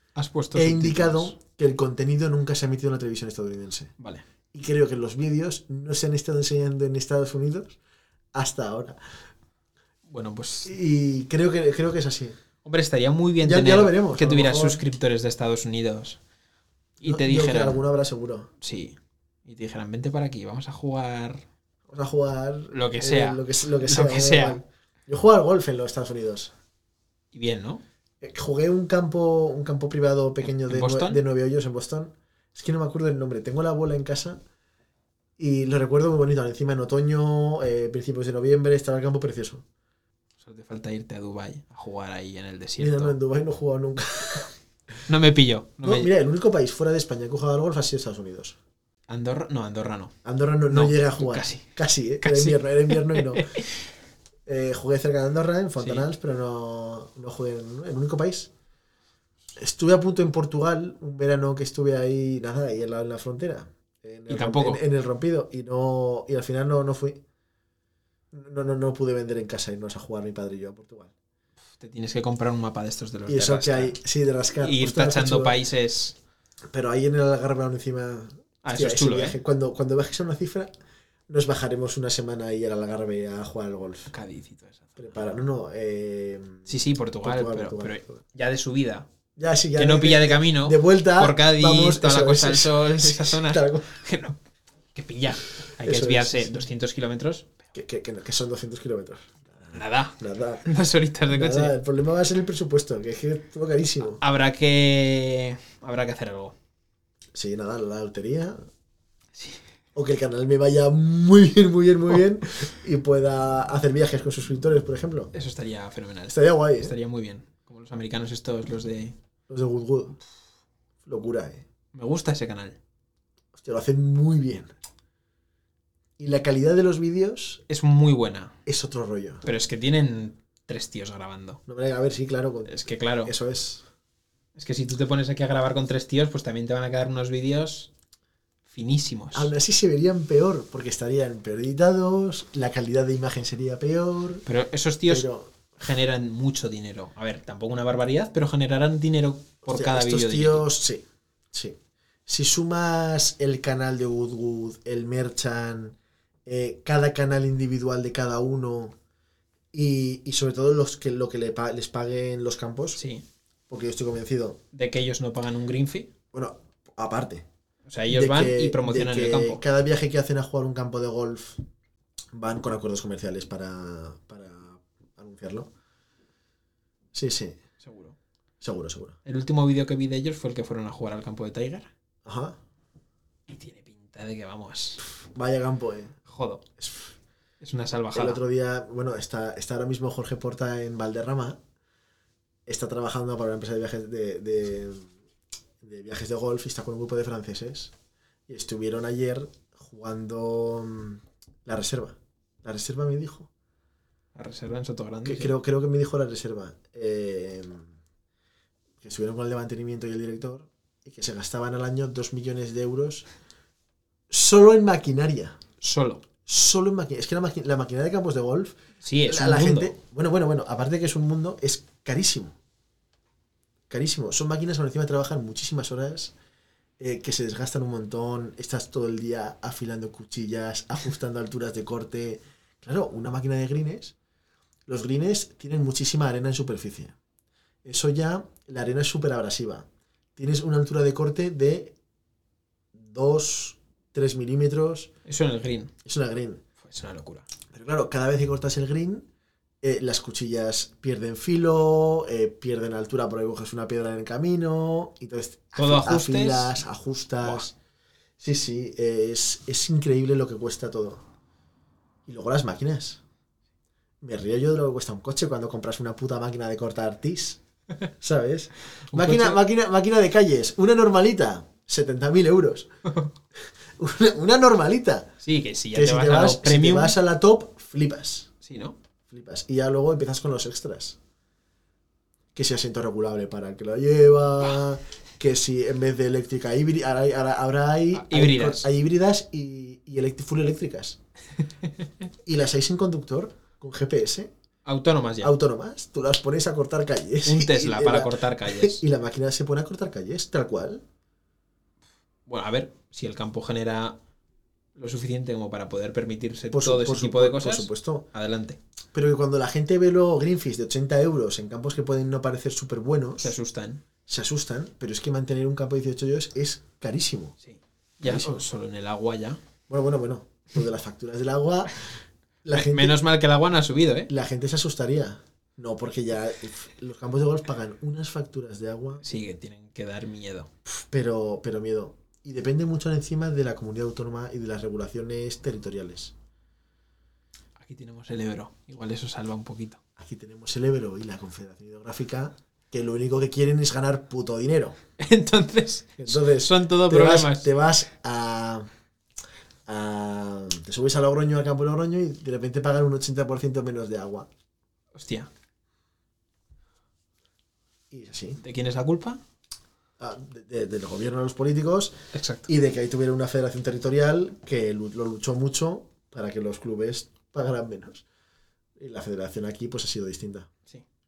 Has puesto. he subtítulos. e indicado que el contenido nunca se ha emitido en la televisión estadounidense. Vale. Y creo que los vídeos no se han estado enseñando en Estados Unidos hasta ahora. Bueno, pues. Y creo que, creo que es así. Hombre, estaría muy bien Ya- ya tener lo veremos, a que lo tuvieras mejor. suscriptores de Estados Unidos y No, te yo creo que dijeran. Alguno habrá seguro. Sí. Y te dijeran, vente para aquí, vamos a jugar Vamos a jugar. lo que eh, sea. lo, que, lo que Lo sea. que me da sea. igual. Yo juego al golf en los Estados Unidos. Y bien, ¿no? Eh, Jugué un campo, un campo privado pequeño ¿En de, nue- Boston? de nueve hoyos en Boston. Es que no me acuerdo el nombre. Tengo la bola en casa y lo recuerdo muy bonito. Encima en otoño, eh, principios de noviembre, estaba el campo precioso. Solo te falta irte a Dubai a jugar ahí en Mira, el no, desierto. en Dubái no he jugado nunca. No me pillo. No No, me- Mira, el único país fuera de España que he jugado al golf ha sido Estados Unidos. Andorra, no, Andorra no. Andorra no, no No, llegué a jugar. casi. Casi, ¿eh? Casi. Era invierno, era invierno y no. Eh, jugué cerca de Andorra, en Fontanals, pero no, no jugué en el único país. Estuve a punto en Portugal, un verano que estuve ahí, nada, ahí en la, en la frontera. En Y el tampoco. romp- En, en el rompido. Y no y al final no, no fui. No, no, no pude vender en casa irnos a jugar mi padre y yo a Portugal. Te tienes que comprar un mapa de estos de los Y de eso que rasca. hay, sí, de rascar. Y ir Ostras, qué tachando chulo. países. Pero ahí en el Algarve aún encima Ah, Hostia, eso es ese chulo, viaje, ¿eh? Cuando, cuando bajes a una cifra, nos bajaremos una semana ahí al Algarve a jugar al golf. Cádiz y toda esa zona. Prepara, no, no. eh, Sí, sí, Portugal, Portugal, pero, Portugal, pero Portugal. ya de subida. Ya, sí, ya. que no de- pilla de camino. de vuelta. por Cádiz, vamos, toda la eso, Costa del eso, Sol, eso, esa sí, zona. tal cual. Que no. Que pilla. Hay que Eso es, desviarse sí, sí. 200 kilómetros. Que, que- que no, que son 200 kilómetros. Nada. Nada. Dos horitas de coche. nada, el problema va a ser el presupuesto, que es que es todo carísimo. Habrá que. Habrá que hacer algo. Sí, nada, la lotería. Sí. O que el canal me vaya muy bien, muy bien, muy bien. Y pueda hacer viajes con suscriptores, por ejemplo. Eso estaría fenomenal. Estaría guay. ¿eh? Estaría muy bien. Como los americanos estos, los de. Los de Good Good. Locura, eh. Me gusta ese canal. Hostia, lo hacen muy bien. Y la calidad de los vídeos Es muy buena. es otro rollo. Pero es que tienen tres tíos grabando. No, hombre, a ver, sí, claro. con- Es que claro. Eso es. Es que si tú te pones aquí a grabar con tres tíos, pues también te van a quedar unos vídeos finísimos. Aún así se verían peor, porque estarían peor editados, la calidad de imagen sería peor. Pero esos tíos pero, generan mucho dinero. A ver, tampoco una barbaridad, pero generarán dinero por hostia, cada estos vídeo. de YouTube. tíos, sí, sí. Si sumas el canal de Woodwood, el Merchant, eh, cada canal individual de cada uno y, y sobre todo los que, lo que le pa- les paguen los campos, Sí. porque yo estoy convencido, De que ellos no pagan un green fee. bueno, aparte, O sea, ellos de van que- y promocionan de que el campo. Cada viaje que hacen a jugar un campo de golf van con acuerdos comerciales para, para anunciarlo. Sí, sí, Seguro. seguro, seguro. El último vídeo que vi de ellos fue el que fueron a jugar al campo de Tiger. Ajá. Y tiene pinta de que vamos. Vaya campo, eh. Jodo. Es- Es una El salvajada. otro día, bueno, está, está ahora mismo Jorge Porta en Valderrama. Está trabajando para una empresa de viajes de, de, de viajes de golf y está con un grupo de franceses. Y estuvieron ayer jugando mm, la reserva. La reserva me dijo. A reserva en Soto Grande. Que Ah, sí. creo, creo que me dijo la reserva. eh, que estuvieron con el de mantenimiento y el director y que se gastaban al año 2 millones de euros solo en maquinaria. Solo. Solo en maquinaria. Es que la, maqui- la maquinaria de campos de golf, Sí, es la, un la mundo. gente. Bueno, bueno, bueno. Aparte de que es un mundo, es carísimo. Carísimo. Son máquinas que encima trabajan muchísimas horas. eh, que se desgastan un montón, estás todo el día afilando cuchillas, ajustando alturas de corte. Claro, una máquina de greens, los greens tienen muchísima arena en superficie. Eso ya, la arena es súper abrasiva. Tienes una altura de corte de 2, 3 milímetros, Eso en el green. es una green. Es una locura. Pero claro, cada vez que cortas el green, eh, las cuchillas pierden filo, eh, pierden altura porque coges una piedra en el camino. y Entonces, Todo afi- ajustes. afilas, ajustas. Sí, sí, eh, es, es increíble lo que cuesta todo. Y luego las máquinas. Me río yo de lo que cuesta un coche cuando compras una puta máquina de cortar tis. ¿Sabes? Un Máquina, coche- máquina, máquina de calles, una normalita, 70.000 euros. una, una normalita. Sí, que si ya que te si, vas te a vas, los si te premium. vas a la top, flipas. Sí, ¿no? Flipas. Y ya luego empiezas con los extras. Que si asiento regulable para el que lo lleva. Que si en vez de eléctrica híbrida, ahora, hay- ahora- ahora hay, Ah, hay híbridas. cor- Hay, híbridas y, y electri- full eléctricas. y las hay sin conductor, con GPS, Autónomas ya. autónomas. Tú las pones a cortar calles. Un y- Tesla y para la- cortar calles. Y la máquina se pone a cortar calles, tal cual. Bueno, a ver, si el campo genera lo suficiente como para poder permitirse Por, su- todo ese por su- tipo de por cosas, supuesto. adelante. Pero que cuando la gente ve los Greenfish de 80 euros en campos que pueden no parecer súper buenos, Se asustan. se asustan, pero es que mantener un campo de 18 euros es carísimo. Sí. Ya, Clarísimo. o solo en el agua ya. Bueno, bueno, bueno. Lo de las facturas del agua, la Me- gente, Menos mal que el agua no ha subido, ¿eh? la gente se asustaría. No, porque ya uf, los campos de golf pagan unas facturas de agua, Sí, que tienen que dar miedo. pf, pero, pero miedo. Y depende mucho encima de la comunidad autónoma y de las regulaciones territoriales. Aquí tenemos el Ebro. Igual eso salva un poquito. Aquí tenemos el Ebro y la Confederación Hidrográfica, que lo único que quieren es ganar puto dinero. Entonces, Entonces, son todo te problemas. vas, te vas a, a- Te subes a Logroño, al campo de Logroño y de repente pagan un 80% menos de agua. Hostia, Y es así. ¿de quién es la culpa? Ah, de- de- de los gobiernos a los políticos Exacto. y de que ahí tuviera una federación territorial que lu- lo luchó mucho para que los clubes pagaran menos. Y la federación aquí pues ha sido distinta. Sí.